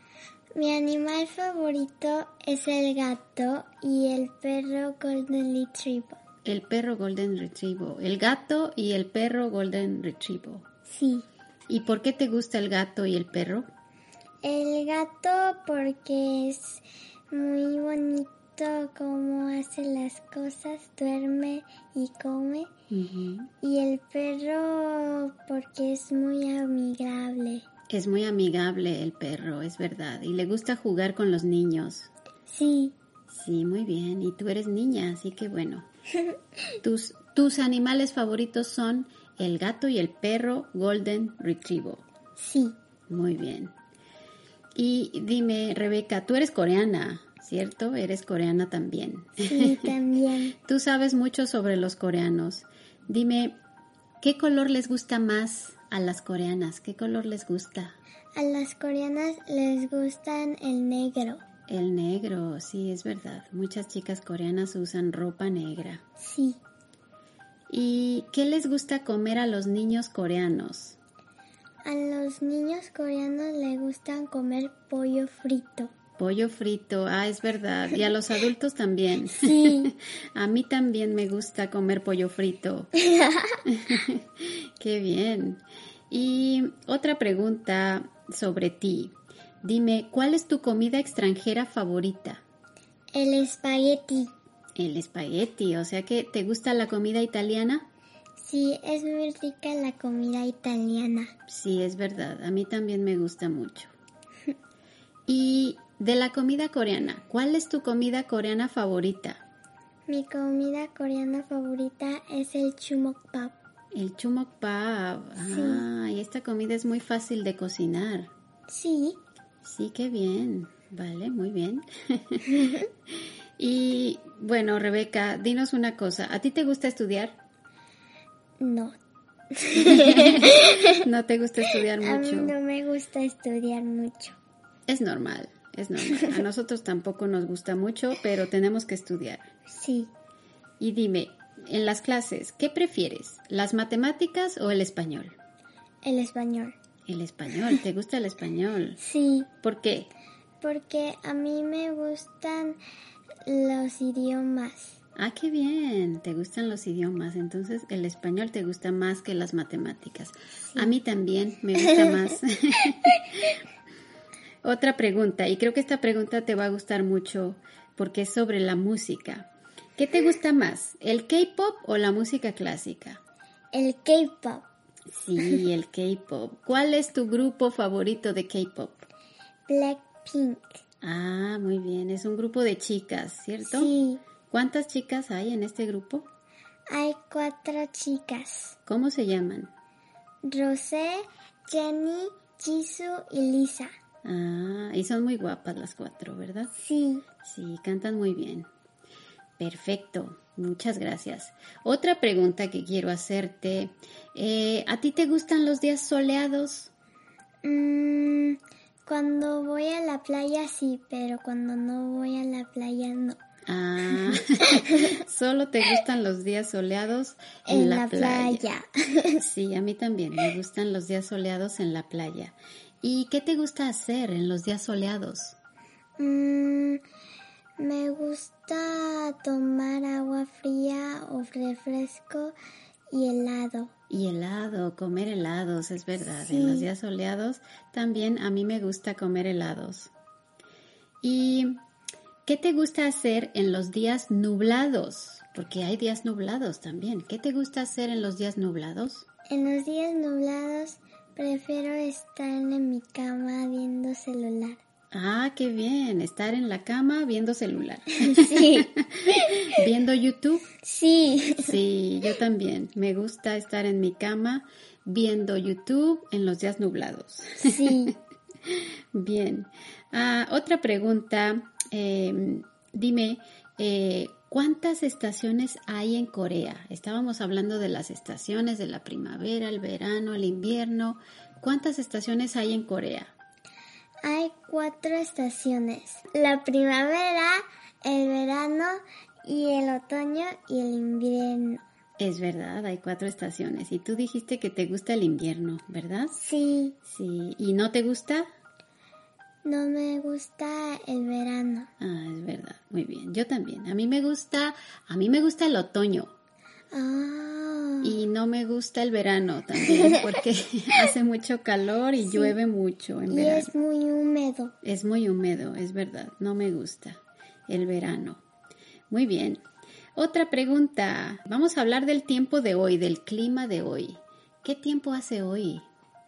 Mi animal favorito es el gato y el perro Golden Retriever. El perro Golden Retriever, el gato y el perro Golden Retriever. Sí. ¿Y por qué te gusta el gato y el perro? El gato porque es mm, gusto cómo hace las cosas, duerme y come. Y el perro porque es muy amigable. Es muy amigable el perro, es verdad, y le gusta jugar con los niños. Sí, Sí, muy bien, y tú eres niña, así que bueno. Tus, tus animales favoritos son el gato y el perro Golden Retriever. sí, Muy bien. Y dime, Rebeca, tú eres coreana, ¿cierto? Eres coreana también. sí, también. Tú sabes mucho sobre los coreanos. Dime, ¿qué color les gusta más a las coreanas? ¿Qué color les gusta? A las coreanas les gustan el negro. El negro, sí, es verdad. Muchas chicas coreanas usan ropa negra. Sí, ¿Y qué les gusta comer a los niños coreanos? a los niños coreanos les gustan comer pollo frito. Pollo frito, ah, es verdad. Y a los adultos también. Sí, A mí también me gusta comer pollo frito. Qué bien. Y otra pregunta sobre ti. Dime, ¿cuál es tu comida extranjera favorita? el espagueti. El espagueti, o sea que ¿te gusta la comida italiana? Sí, es muy rica la comida italiana. Sí, es verdad, a mí también me gusta mucho. Y de la comida coreana, ¿cuál es tu comida coreana favorita? Mi comida coreana favorita es el chumokbap. El chumokbap. Ah, y esta comida es muy fácil de cocinar. Sí, Sí, qué bien. Vale, muy bien. y bueno, Rebeca, dinos una cosa. ¿A ti te gusta estudiar? no. ¿No te gusta estudiar A mí mucho? no me gusta estudiar mucho. Es normal, es normal. A nosotros tampoco nos gusta mucho, pero tenemos que estudiar. Sí, Y dime, en las clases, ¿qué prefieres? ¿Las matemáticas o el español? el español. El español, ¿te gusta el español? Sí, ¿Por qué? porque a mí me gustan los idiomas. Ah, qué bien, te gustan los idiomas, entonces el español te gusta más que las matemáticas. A mí también me gusta más. Otra pregunta, y creo que esta pregunta te va a gustar mucho porque es sobre la música. ¿Qué te gusta más, el K-pop o la música clásica? El K-pop, Sí, el K-pop. ¿Cuál es tu grupo favorito de K-pop? Blackpink. Ah, muy bien, es un grupo de chicas, ¿cierto? Sí, ¿Cuántas chicas hay en este grupo? hay cuatro chicas. ¿Cómo se llaman? Rosé, Jenny, Jisoo y Lisa. Ah, y son muy guapas las cuatro, ¿verdad? Sí, Sí, cantan muy bien. Perfecto, muchas gracias. Otra pregunta que quiero hacerte. eh, ¿A ti te gustan los días soleados? mm, cuando voy a la playa sí, pero cuando no voy a la playa no. Ah, solo te gustan los días soleados en, En la playa. Sí, a mí también me gustan los días soleados en la playa. ¿Y qué te gusta hacer en los días soleados? Mm, me gusta tomar agua fría o refresco y helado. Y helado, comer helados, es verdad. En los días soleados también a mí me gusta comer helados. ¿Y qué te gusta hacer en los días nublados? Porque hay días nublados también. ¿Qué te gusta hacer en los días nublados? En los días nublados prefiero estar en mi cama viendo celular. Ah, qué bien, estar en la cama viendo celular, Sí, viendo YouTube. sí, Sí, yo también. Me gusta estar en mi cama viendo YouTube en los días nublados. sí. Bien. Ah, otra pregunta. eh, dime, eh, ¿cuántas estaciones hay en Corea? Estábamos hablando de las estaciones, de la primavera, el verano, el invierno. ¿Cuántas estaciones hay en Corea? Hay cuatro estaciones. La primavera, el verano y el otoño y el invierno. Es verdad, hay cuatro estaciones. Y tú dijiste que te gusta el invierno, ¿verdad? Sí, Sí. ¿Y no te gusta? no me gusta el verano. Ah, es verdad. Muy bien. Yo también. A mí me gusta, a mí me gusta el otoño. Ah, Y no me gusta el verano también porque hace mucho calor y llueve mucho en y verano. es muy húmedo. Es muy húmedo, es verdad, no me gusta el verano. Muy bien. Otra pregunta. Vamos a hablar del tiempo de hoy, del clima de hoy. ¿Qué tiempo hace hoy?